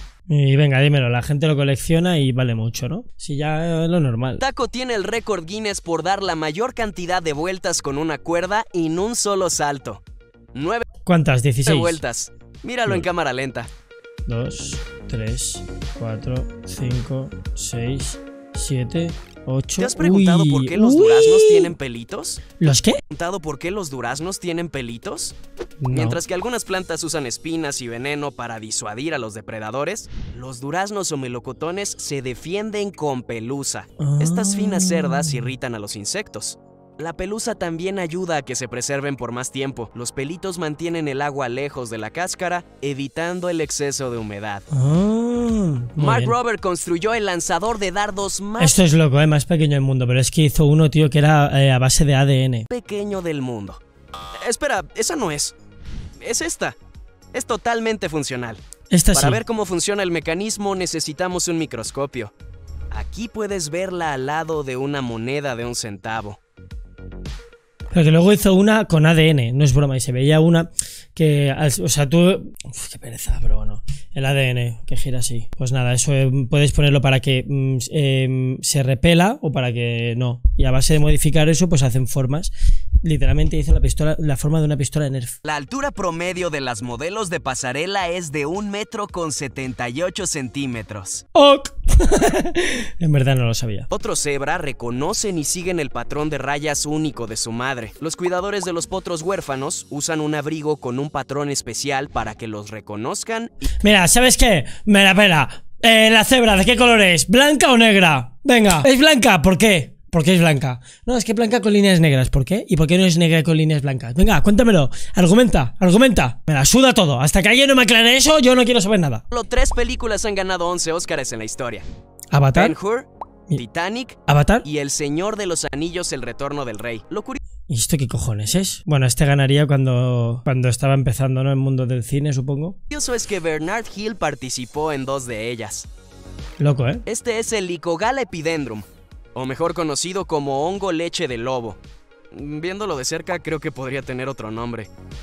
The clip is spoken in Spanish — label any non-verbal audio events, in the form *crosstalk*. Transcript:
Y venga, dímelo, la gente lo colecciona y vale mucho, ¿no? Si ya es lo normal. Taco tiene el récord Guinness por dar la mayor cantidad de vueltas con una cuerda en un solo salto. 9 ¿Cuántas? 16. vueltas. Míralo en cámara lenta. 2, 3, 4, 5, 6, 7, 8. ¿Te has preguntado por qué los duraznos tienen pelitos? ¿Los qué? ¿Preguntado por qué los duraznos tienen pelitos? No. Mientras que algunas plantas usan espinas y veneno para disuadir a los depredadores, los duraznos o melocotones se defienden con pelusa. Estas finas cerdas irritan a los insectos. La pelusa también ayuda a que se preserven por más tiempo. Los pelitos mantienen el agua lejos de la cáscara, evitando el exceso de humedad. Ah, Mark bien. Robert construyó el lanzador de dardos más Esto es loco, ¿eh? más pequeño del mundo, pero es que hizo uno, tío, que era eh, a base de ADN. pequeño del mundo. Espera, esa no es. Es esta. Es totalmente funcional. Esta Para sí. ver cómo funciona el mecanismo necesitamos un microscopio. Aquí puedes verla al lado de una moneda de un centavo. Pero que luego hizo una con ADN, no es broma, y se veía una que, o sea, tú... Uf, qué pereza, pero bueno, el ADN que gira así. Pues nada, eso eh, puedes ponerlo para que mm, s- em, se repela o para que no. Y a base de modificar eso, pues hacen formas. Literalmente hizo la pistola, la forma de una pistola de Nerf. La altura promedio de las modelos de pasarela es de un metro con 78 centímetros. ¡Ok! *laughs* en verdad no lo sabía. Otros cebra reconocen y siguen el patrón de rayas único de su madre. Los cuidadores de los potros huérfanos usan un abrigo con un patrón especial para que los reconozcan y Mira, ¿sabes qué? Me la pela. Eh, la cebra, ¿de qué color es? ¿Blanca o negra? Venga, ¿es blanca? ¿Por qué? ¿Por qué es blanca? No, es que es blanca con líneas negras. ¿Por qué? ¿Y por qué no es negra con líneas blancas? Venga, cuéntamelo. Argumenta, argumenta. Me la suda todo. Hasta que alguien no me aclare eso, yo no quiero saber nada. Solo tres películas han ganado 11 Óscares en la historia. Avatar. Y- Titanic Avatar. y El Señor de los Anillos, El Retorno del Rey. Lo curioso ¿Y esto qué cojones es? Bueno, este ganaría cuando, cuando estaba empezando, ¿no? El mundo del cine, supongo. es que Bernard Hill participó en dos de ellas. Loco, ¿eh? Este es el Licogala epidendrum, o mejor conocido como hongo leche de lobo. Viéndolo de cerca, creo que podría tener otro nombre.